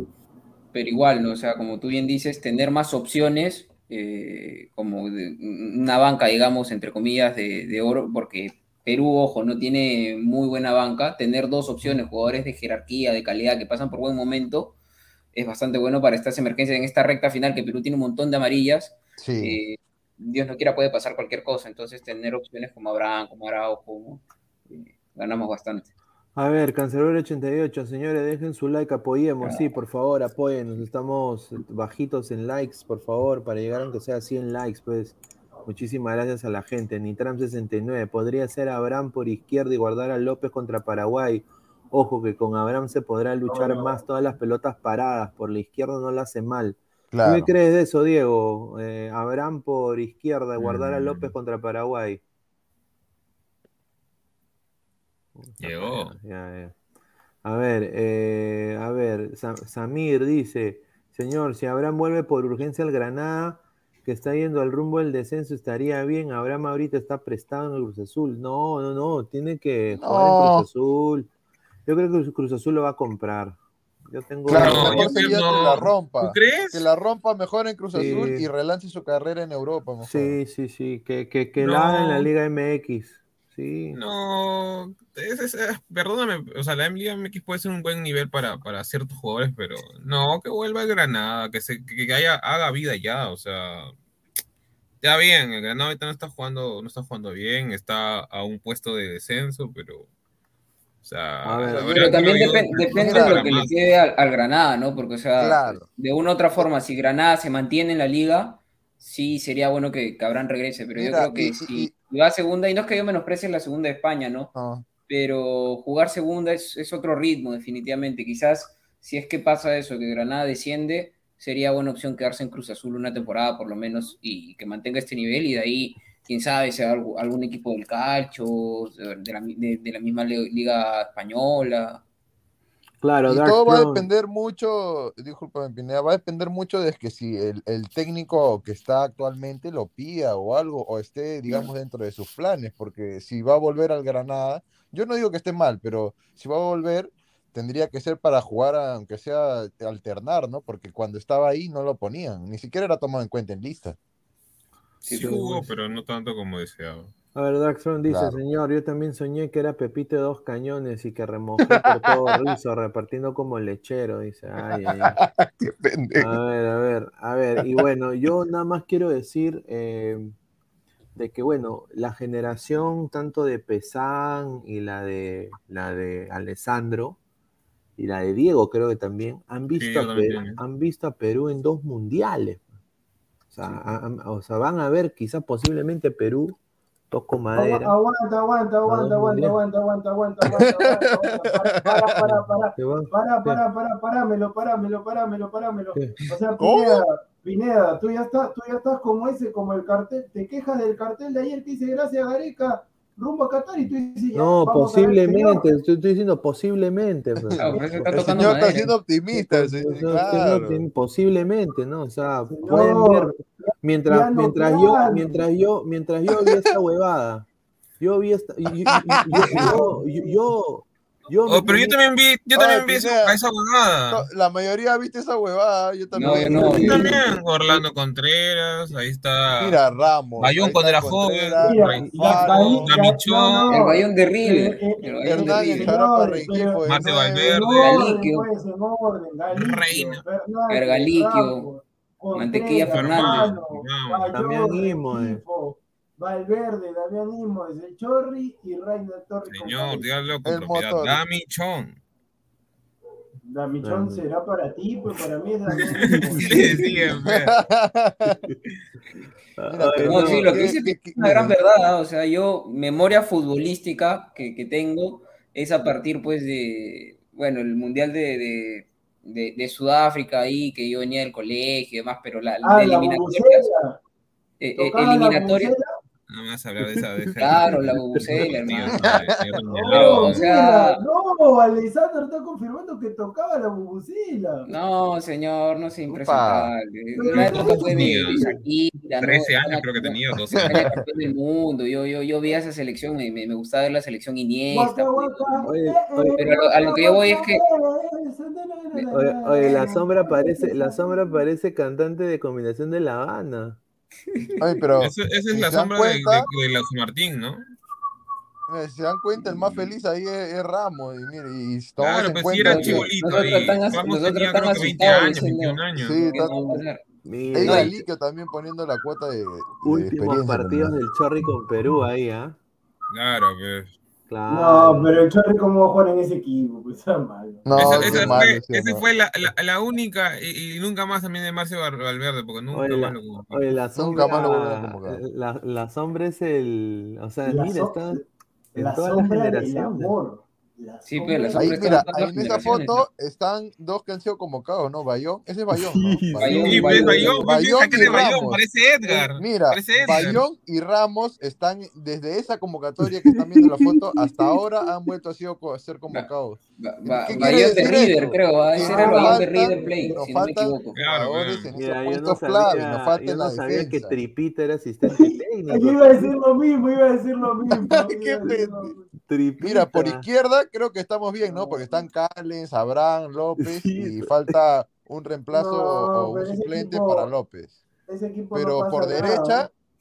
pero igual, ¿no? O sea, como tú bien dices, tener más opciones, eh, como de- una banca, digamos, entre comillas, de, de oro, porque Perú, ojo, no tiene muy buena banca. Tener dos opciones, jugadores de jerarquía, de calidad, que pasan por buen momento, es bastante bueno para estas emergencias en esta recta final, que Perú tiene un montón de amarillas. Sí. Eh, Dios no quiera puede pasar cualquier cosa, entonces tener opciones como Abraham, como Araujo, eh, ganamos bastante. A ver, Cancelero 88, señores, dejen su like, apoyemos, Claro. sí, por favor, apoyen, estamos bajitos en likes, por favor, para llegar aunque sea a 100 likes, pues. Muchísimas gracias a la gente. Nitram 69, podría ser Abraham por izquierda y guardar a López contra Paraguay. Ojo que con Abraham se podrá luchar más todas las pelotas paradas, por la izquierda no la hace mal. ¿Tú Claro. ¿Qué crees de eso, Diego? Eh, Abraham por izquierda, guardar a Mm. López contra Paraguay. Llegó. Ya, ya. A ver, eh, a ver, Sa- Samir dice, señor, si Abraham vuelve por urgencia al Granada, que está yendo al rumbo del descenso, estaría bien. Abraham ahorita está prestado en el Cruz Azul. No, no, no, tiene que jugar en. Cruz Azul. Yo creo que Cruz- Cruz Azul lo va a comprar. Yo tengo... Claro, No, yo que la rompa. ¿Tú crees? Que la rompa mejor en Cruz Sí. Azul y relance su carrera en Europa. Mejor. Sí, sí, sí, que, que, que No. la haga en la Liga MX. Sí. No, es- es- es- perdóname, o sea, la Liga MX puede ser un buen nivel para, para ciertos jugadores, pero no, que vuelva a Granada, que se, que, haya, haga vida ya, o sea, ya bien, el Granada ahorita no está jugando, no está jugando bien, está a un puesto de descenso, pero, o sea, A ver, la pero verdad también digo- depende de lo que le quede al, al Granada, ¿no? Porque, o sea, Claro. de una u otra forma, si Granada se mantiene en la liga, sí sería bueno que Cabrán regrese, pero yo creo que y- si y- va a segunda, y no es que yo menosprecie la segunda de España, ¿no? No. pero jugar segunda es, es otro ritmo, definitivamente. Quizás si es que pasa eso, que Granada desciende, sería buena opción quedarse en Cruz Azul una temporada por lo menos y que mantenga este nivel y de ahí, quién sabe, sea algún, equipo del calcho, de la, de, de la misma liga española. Claro, y todo va a depender mucho, disculpame Pineda, va a depender mucho de que si el, el, técnico que está actualmente lo pida o algo, o esté, digamos, dentro de sus planes, porque si va a volver al Granada, yo no digo que esté mal, pero si va a volver, tendría que ser para jugar, aunque sea alternar, ¿no? Porque cuando estaba ahí no lo ponían, ni siquiera era tomado en cuenta en lista. Sí, sí jugó, pero no tanto como deseaba. A ver, Daxon dice, claro. señor, yo también soñé que era Pepito de dos cañones y que remojé por todo rizo, repartiendo como lechero, dice. Ay, ay, ay. Qué pendejo. A ver, a ver, a ver. Y bueno, yo nada más quiero decir eh, de que, bueno, la generación tanto de Pesán y la de, la de Alessandro y la de Diego creo que también, han visto, Sí, a, Perú, han visto a Perú en dos mundiales. O sea, han- o sea, van a ver quizás posiblemente Perú, Toco madera. Aguanta, aguanta, aguanta, aguanta, aguanta, aguanta, aguanta, aguanta. Para, para, para, para, para, parámelo, parámelo, parámelo, parámelo. O sea, Pineda, Pineda, tú ya estás, tú ya estás como ese, como el cartel, te quejas del cartel de ayer que dice gracias Gareca, rumbo a Qatar y tú dices No, posiblemente, estoy, diciendo posiblemente. Pues. el señor está siendo optimista. Posiblemente, ¿no? O sea, pueden ver Mientras, mientras yo, mientras yo, mientras yo vi esta huevada, yo vi esta, yo, yo, yo, yo, yo, yo Oh, pero yo también vi, yo también vi esa, esa huevada. La mayoría viste esa huevada, yo también. No, yo no, Yo yo- también, Orlando Contreras, ahí está. Mira, Ramos. Bayón cuando era joven, no, El Bayón de River. Eh, El Bayón de Hernán, River. Charapa Señores, Rengifo de Mate Valverde. Galiquio. pues, Reina. Galiquio, Mantequilla Fernández. Damián Valverde, Damián Imos, el Chorri y Reina Torres. Señor, dígalo con El propiedad. motor. Damichón. La Michón Dame. será para ti, pues para mí es Damián Imos. Sí pero No, sí, lo que ¿qué- dice es una gran verdad, ¿ah? o sea, yo, memoria futbolística que, que tengo es a partir, pues, de, bueno, el Mundial de, de, de- de Sudáfrica ahí, que yo venía del colegio y demás, pero la, Ah, de la eliminatorias, bubucela. eh, eh, la eliminatorias. No me vas a hablar de esa. De esa Claro, la bubucela, hermano. No, Pero, o sea- no, Alessandro está confirmando que tocaba la bubucela. no, señor, no Upa. impresentable. La ¿qué época fue de, tenía? de Shakira, ¿no? 13 años creo que tenía, 12 Era años. campeón del mundo, yo, yo, yo vi a esa selección, me, me, me gustaba ver la selección Iniesta, Guaca, pues, eh, eh, pero a lo- a lo que yo voy es que- Oye, oye, la sombra parece, la sombra parece cantante de combinación de La Habana. Ay, pero Esa, es la se sombra de, cuenta- de, de la Martín, ¿no? mira, si se dan cuenta, el más feliz ahí es, es Ramos. Y, mire, y Claro, en pues sí, cuenta era que chibolito Nosotros tan as- Ramos nosotros tenía creo que 20 asustados años, diciendo- 21 años. Sí, ¿qué está- no No, Galiquio también poniendo la cuota de, de últimos partidos nomás. del Chorri con Perú ahí, ¿ah? Claro, pues. Claro. No, pero el Chorri, ¿cómo va a jugar en ese equipo? Pues está mal. No, esa esa malo, fue, sí, esa no. fue la, la, la única y, y nunca más también de Marcio Val- Valverde, porque nunca Oye, más la- lo convocó. Oye, la sombra, más lo convocar. la, la sombra es el, o sea, La mira, so- está en La todas las sombra del amor. La Sí, pero la sombra Ahí, mira, ahí en esa las foto están dos que han sido convocados, ¿no? Bayón, ese es Bayón, ¿no? Sí, Bayón, Sí, pues Bayón, Bayón, pues, Bayón y Ramos. parece Edgar. Eh, Mira, parece Edgar. Bayón y Ramos están desde esa convocatoria que están viendo la foto hasta ahora han vuelto a, sido- a ser convocados. Ba- ba- ¿Qué quiere Bayón de River, creo, ese era el Bayón de faltan- River Plate, nos si no me faltan equivoco. Claro, en Mira, yo no clave, nos sabía, falta yo en no la sabía que defensa. Tripita era asistente técnico. Yo iba a decir lo mismo, iba a decir lo mismo. Qué iba a decir lo mismo. Tripita. Mira, por izquierda creo que estamos bien, ¿no? Porque están Callens, Abraham, López Sí. y falta un reemplazo No, o un suplente equipo- para López. No Pero por nada. derecha,